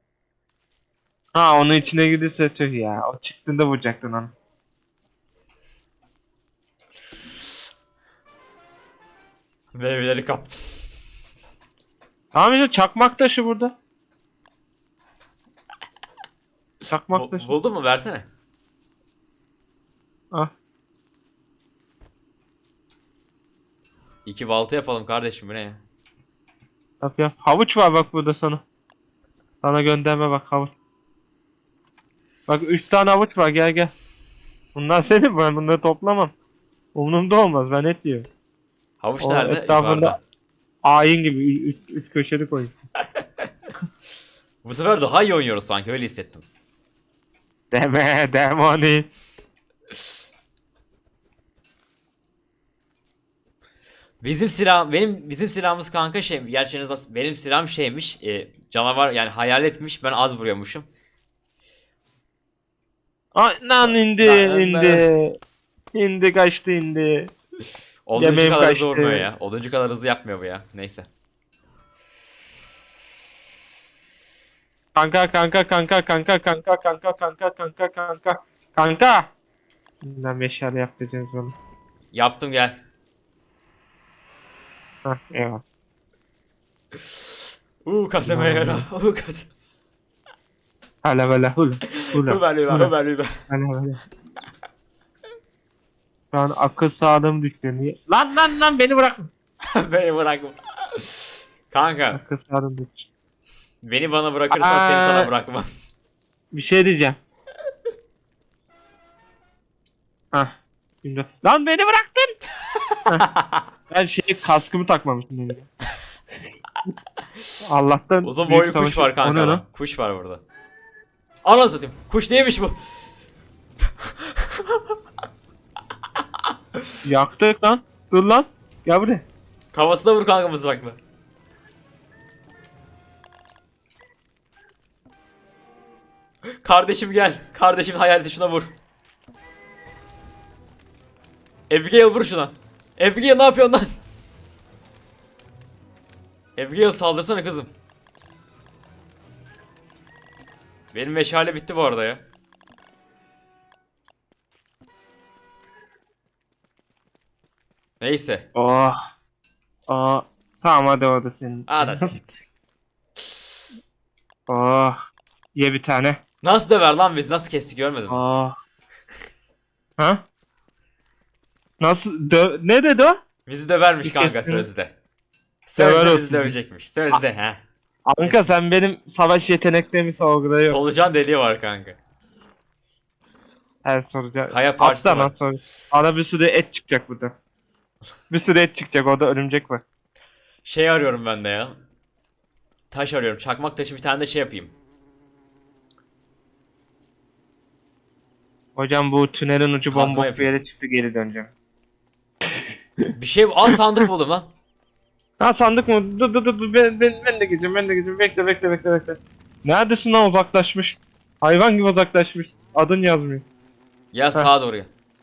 Ha onun içine girdiyse tüh ya. O çıktığında vuracaktın onu. Meyveleri kaptım. Tamam yine çakmak taşı burada. Çakmak Bu- taşı. buldun mu versene. Ah. İki balta yapalım kardeşim bu ne ya? Yap yap. Havuç var bak burada sana. Sana gönderme bak havuç. Bak 3 tane havuç var gel gel. Bunlar senin ben bunları toplamam. Umurumda olmaz ben et yiyorum. Havuç O nerede? Yukarıda. Ayin gibi 3 köşeli koy. Bu sefer daha iyi oynuyoruz sanki öyle hissettim. Deme demoni. Bizim silah benim bizim silahımız kanka şey gerçeğiniz benim silahım şeymiş e, canavar yani hayaletmiş ben az vuruyormuşum. Ay lan indi Lan, indi. İndi kaçtı indi. Oduncu Yemeğim kadar hızlı kaçtı. vurmuyor ya. Oduncu kadar hızlı yapmıyor bu ya. Neyse. Kanka kanka kanka kanka kanka kanka kanka kanka kanka kanka. Lan meşale yapacağız onu. Yaptım gel. Hah eyvallah. Uuu kaseme yara. Uuu kaseme. Hala böyle hula hula. Hüber hula, hüber hüber. Hala böyle. Şu an akıl sağlığım düştü. Niye? Lan lan lan beni bırakın. Beni bırakma. Kanka Akıl sağlığım düştü. Beni bana bırakırsan seni Aa. sana bırakmam. Bir şey diyeceğim. Hah. Şimdi. Lan beni bıraktın. Hah. ben şey kaskımı takmamışım. Allah'tan. Uzun büyük boylu kuş savaşı- var O kanka. ne lan? lan. Kuş var burada. Anasını satayım. Kuş neymiş bu? Yaktık lan. Dur lan. Gel buraya. Kafasına vur kanka mızrakla. Kardeşim gel. Kardeşim hayaleti şuna vur. Abigail vur şuna. Abigail ne yapıyorsun lan? Abigail saldırsana kızım. Benim meşale bitti bu arada ya. Neyse. Oh. Oh. Tamam hadi o da senin. Aa da sen. Oh. Ye bir tane. Nasıl döver lan biz? Nasıl kesti görmedin mi? Oh. ha? Nasıl? Dö ne dedi o? Bizi dövermiş kanka sözde. Sözde bizi dövecekmiş. Sözde ha. Kanka sen benim savaş yeteneklerimi sorguluyor. Solucan deliği var kanka. Her soracak. Kaya partisi Atla var. lan sor. Ana bir sürü et çıkacak burada. Bir sürü et çıkacak orada örümcek var. Şey arıyorum ben de ya. Taş arıyorum. Çakmak taşı bir tane de şey yapayım. Hocam bu tünelin ucu Kazma bombok bir yapayım. yere çıktı geri döneceğim. Bir şey al sandık buldum lan. Ha sandık mı? Dur dur dur dur ben, ben, ben de gideceğim ben de gideceğim bekle bekle bekle bekle. Neredesin lan uzaklaşmış? Hayvan gibi uzaklaşmış. Adın yazmıyor. Ya sağa doğru gel.